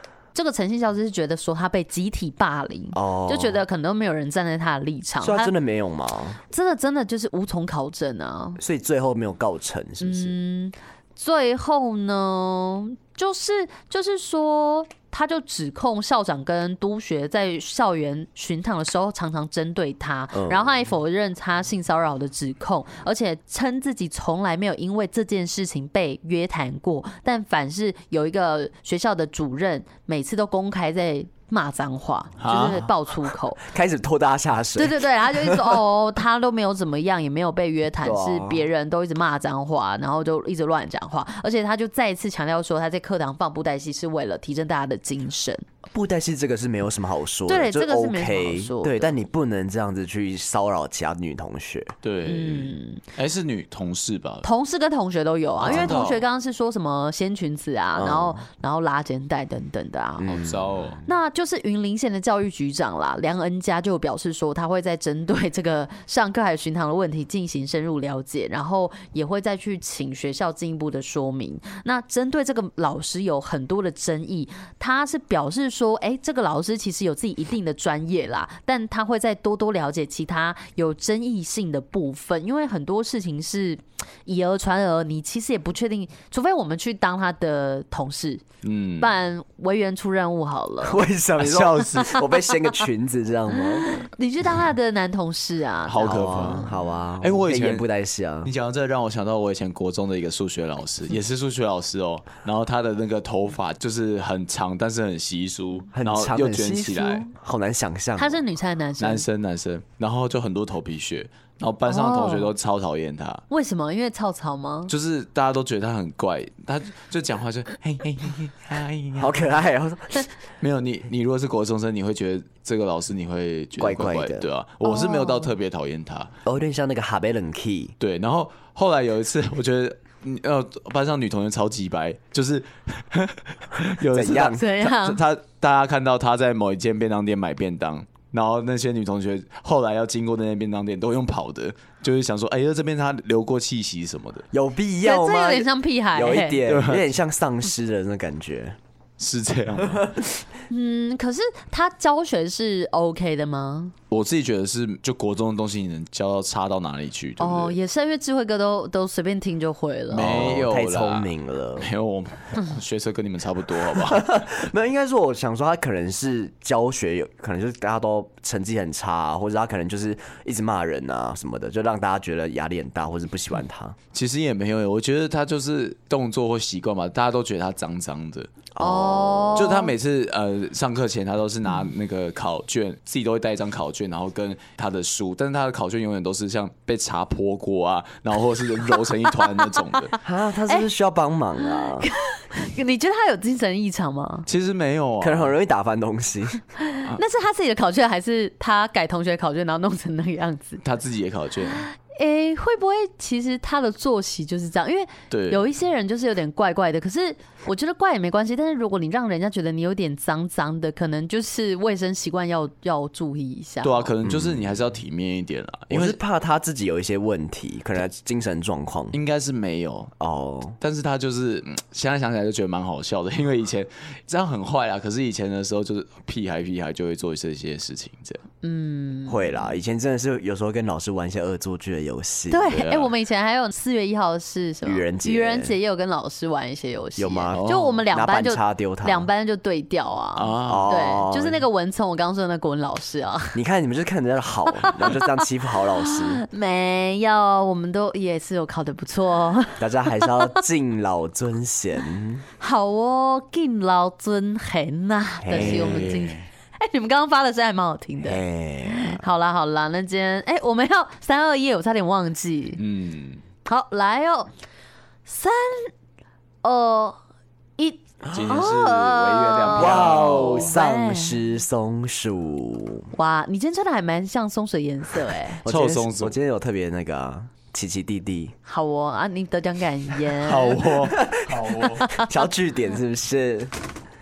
这个诚信教师是觉得说他被集体霸凌，哦就觉得可能都没有人站在他的立场，所以他他真的没有吗？真的真的就是无从考证啊。所以最后没有告成，是不嗯是？最后呢，就是就是说，他就指控校长跟督学在校园巡堂的时候常常针对他，然后他也否认他性骚扰的指控，而且称自己从来没有因为这件事情被约谈过，但反是有一个学校的主任每次都公开在。骂脏话就是爆粗口，开始拖大家下水。对对对，然后就一直说哦，他都没有怎么样，也没有被约谈，对啊是别人都一直骂脏话，然后就一直乱讲话，而且他就再一次强调说，他在课堂放布袋戏是为了提振大家的精神。布袋戏这个是没有什么好说的，对就这个是没什么好 OK，说的对，但你不能这样子去骚扰其他女同学。 对，嗯哎，是女同事吧？同事跟同学都有啊，因为真的哦同学刚刚是说什么掀裙子啊，然后然后拉肩带等等的啊。好糟哦，那就是云林县的教育局长啦，梁恩佳就表示说，他会在针对这个上课还有巡堂的问题进行深入了解，然后也会再去请学校进一步的说明。那针对这个老师有很多的争议，他是表示说，哎、这个老师其实有自己一定的专业啦，但他会再多多了解其他有争议性的部分，因为很多事情是以讹传讹，你其实也不确定，除非我们去当他的同事，嗯不，然委员出任务好了。为 什么？笑死，我被掀个裙子这 样吗？你去当他的男同事啊？好可好怕啊，。好啊。哎我以可前演布袋戏啊你，讲到这，让我想到我以前国中的一个数学老师，也是数学老师哦。然后他的那个头发就是很长，但是很稀疏，很然后长，又很卷稀起疏来。，好难想象。他是女生还是男生？男生，男生，然后就很多头皮屑，然后班上的同哦学都超讨厌他，为什么？因为草草吗？就是大家都觉得他很怪，他就讲话 就嘿嘿嘿嘿哎呀，好可爱 哦，没有你，你如果是国中生，你会觉得这个老师你会觉得怪怪怪的，的对啊，我是没有到特别讨厌他，哦有点像那个哈贝冷 key。对，然后后来有一次，我觉得。嗯呃，班上女同学超级白，就是 有一次怎 样怎他样？他大家看到他在某一间便当店买便当，然后那些女同学后来要经过那间便当店都用跑的，就是想说，哎、呀，这边他留过气息什么的。有必这要这吗？ 有点像屁孩、有一欸点，有点像丧尸的那种感觉。是这样 吗，嗯，可是他教学是 OK 的吗？我自己觉得是，就国中的东西你能教到差到哪里去？对不对哦，也是，因为智慧哥都都随便听就会了。没有啦哦太聪明了。没有，我学车跟你们差不多，好不好？没有，应该说我想说，他可能是教学有，可能就是大家都成绩很差、啊，或者他可能就是一直骂人啊什么的，就让大家觉得压力很大，或者不喜欢他。。其实也没有，我觉得他就是动作或习惯吧，大家都觉得他脏脏的。哦，就他每次呃上课前，他都是拿那个考卷，自己都会带一张考卷，然后跟他的书，但是他的考卷永远都是像被茶泼过啊，然后或是揉成一团那种的 啊，他是不是需要帮忙啊？你觉得他有精神异常吗？其实没有 啊，可能很容易打翻东西。那是他自己的考卷，还是他改同学考卷，然后弄成那个样子？他自己也考卷，诶、会不会其实他的作息就是这样？因为对有一些人就是有点怪怪的，可是我觉得怪也没关系。但是如果你让人家觉得你有点脏脏的，可能就是卫生习惯要要注意一下。对啊，可能就是你还是要体面一点啦，因我是为怕他自己有一些问题，可能精神状况。应该是没有。哦，但是他就是、嗯现在想起来就觉得蛮好笑的，因为以前这样很坏啦。可是以前的时候就是屁孩屁孩就会做这些事情，这样会啦，以前真的是有时候跟老师玩一些恶作剧的游戏。对，哎、我们以前还有四月一号是什么？啊愚人节愚人节也有跟老师玩一些游戏，有吗就我们两拿班板就擦丢他。两班就对调啊。啊。哦对，就是那个文聪，我刚刚说的那国文老师啊，你看你们就是看人家的好，然后就这样欺负好老 师。没有，我们都也是有考的不错、哦，大家还是要敬老尊贤。好哦，敬老尊贤呐、但是我们今天，哎、你们刚刚发的声还蛮好听的。哎，好啦好啦，那今天哎、我们要三二一，我差点忘记。嗯，好，来哦，三二一，今天是违约两哦哇票哦，，丧尸松鼠，哇，你今天穿的还蛮像松水颜色哎、我今天臭松鼠我今天有特别那个啊奇奇弟弟好哦啊，你得奖感言。好 哦，好哦，小据点是不是？